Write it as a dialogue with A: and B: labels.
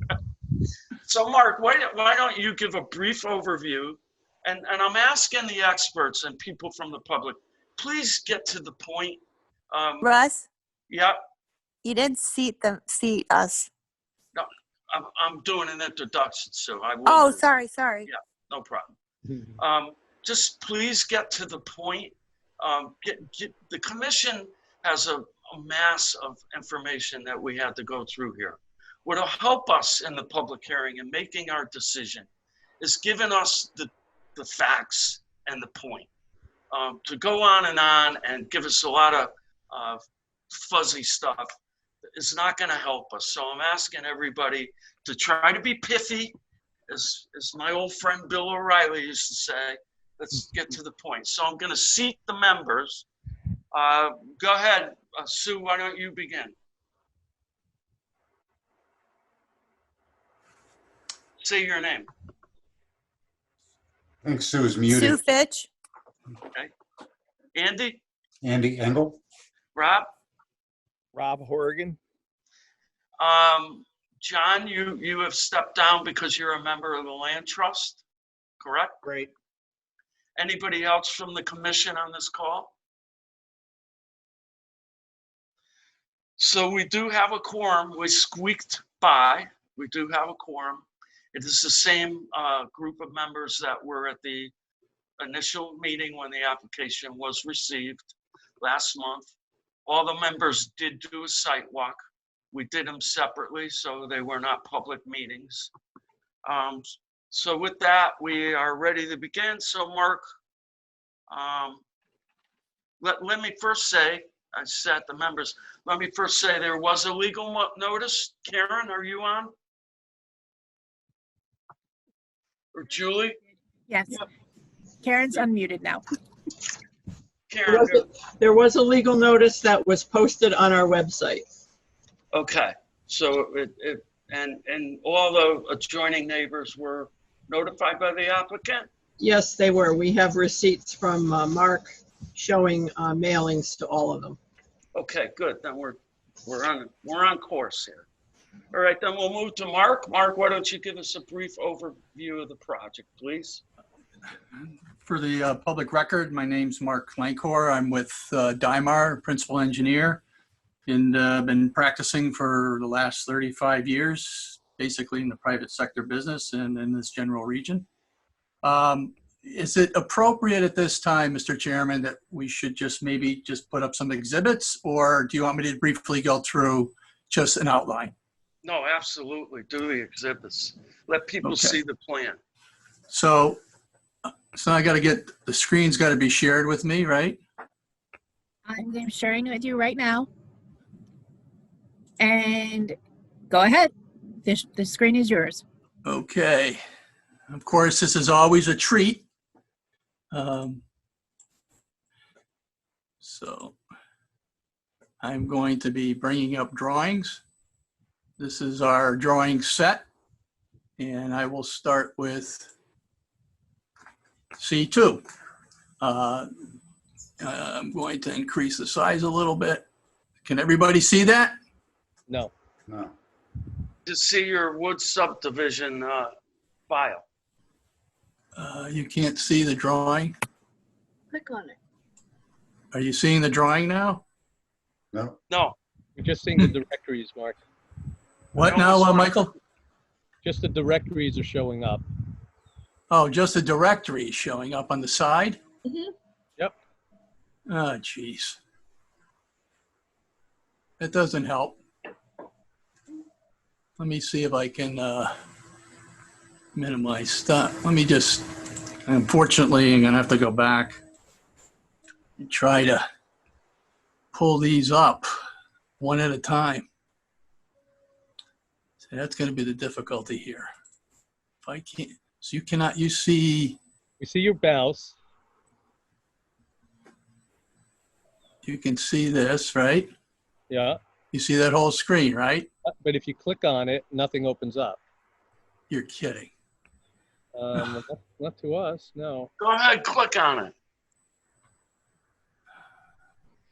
A: So Mark, why, don't- why don't you give a brief overview? And, and I'm asking the experts and people from the public, please get to the point. Um,
B: Russ,
A: yeah,
B: you didn't seat them, seat us.
A: I'm, I'm doing an introduction, so I will.
B: Oh, sorry, sorry.
A: No problem. Um, just please get to the point. Um, get, get, the commission has a, a mass of information that we had to go through here. What'll help us in the public hearing and making our decision is giving us the, the facts and the point. Um, to go on and on and give us a lot of uh, fuzzy stuff is not going to help us. So I'm asking everybody to try to be pithy as, as my old friend Bill O'Reilly used to say, let's get to the point. So I'm going to seat the members. Uh, Go ahead, uh, Sue, why don't you begin? Say your name.
C: I think Sue is
B: Sue
C: muted.
B: Fitch,
A: Andy,
C: Andy Engel?
A: Rob,
D: Rob Horgan.
A: um, John, you, you have stepped down because you're a member of the Land Trust, correct?
E: Great.
A: Anybody else from the commission on this call? So we do have a quorum. We squeaked by. We do have a quorum. It is the same uh, group of members that were at the initial meeting when the application was received last month. All the members did do a site walk. We did them separately, so they were not public meetings. Um, so with that, we are ready to begin. So Mark, um, let, let me first say, I said the members, let me first say there was a legal mo- notice. Karen, are you on? Or Julie?
F: Yes. Karen's unmuted now.
E: There
A: Karen,
E: was a- There was a legal notice that was posted on our website.
A: okay. So it, it, and, and all the adjoining neighbors were notified by the applicant?
E: Yes, they were. We have receipts from uh, Mark showing uh, mailings to all of them.
A: Okay, good. Then we're, we're on, we're on course here. All right, then we'll move to Mark. Mark, why don't you give us a brief overview of the project, please?
G: For the uh, public record, my name's Mark Lankor. I'm with uh, Dymar, principal engineer, and uh, been practicing for the last 35 years, basically in the private sector business and in this general region. Um, Is it appropriate at this time, Mr. Chairman, that we should just maybe just put up some exhibits? Or do you want me to briefly go through just an outline?
A: No, absolutely. Do the exhibits. Let people
G: Okay.
A: see the plan.
G: So, uh, so I got to get, the screen's got to be shared with me, right?
F: I'm sharing with you right now. And go ahead. This, the screen is yours.
G: Okay. Of course, this is always a treat. Um, so I'm going to be bringing up drawings. This is our drawing set. And I will start with C2. Uh, I'm going to increase the size a little bit. Can everybody see that?
D: No.
C: No.
A: To see your wood subdivision uh, file.
G: Uh, you can't see the drawing.
F: Click on it.
G: Are you seeing the drawing now?
C: No.
A: No,
D: We're just seeing the directories, Mark.
G: What
A: No,
G: now,
A: it's
G: uh,
A: not.
G: Michael?
D: Just the directories are showing up.
G: Oh, just the directory is showing up on the side?
E: Mhm.
D: Yep.
G: Oh, jeez. That doesn't help. Let me see if I can uh, minimize stuff. Let me just, unfortunately, I'm gonna have to go back and try to pull these up one at a time. So that's gonna be the difficulty here. If I can't, so you cannot, you see,
D: We see your mouse.
G: you can see this, right?
D: Yeah.
G: You see that whole screen, right?
D: But if you click on it, nothing opens up.
G: You're kidding.
D: Um, not- not to us, no.
A: go ahead, click on it.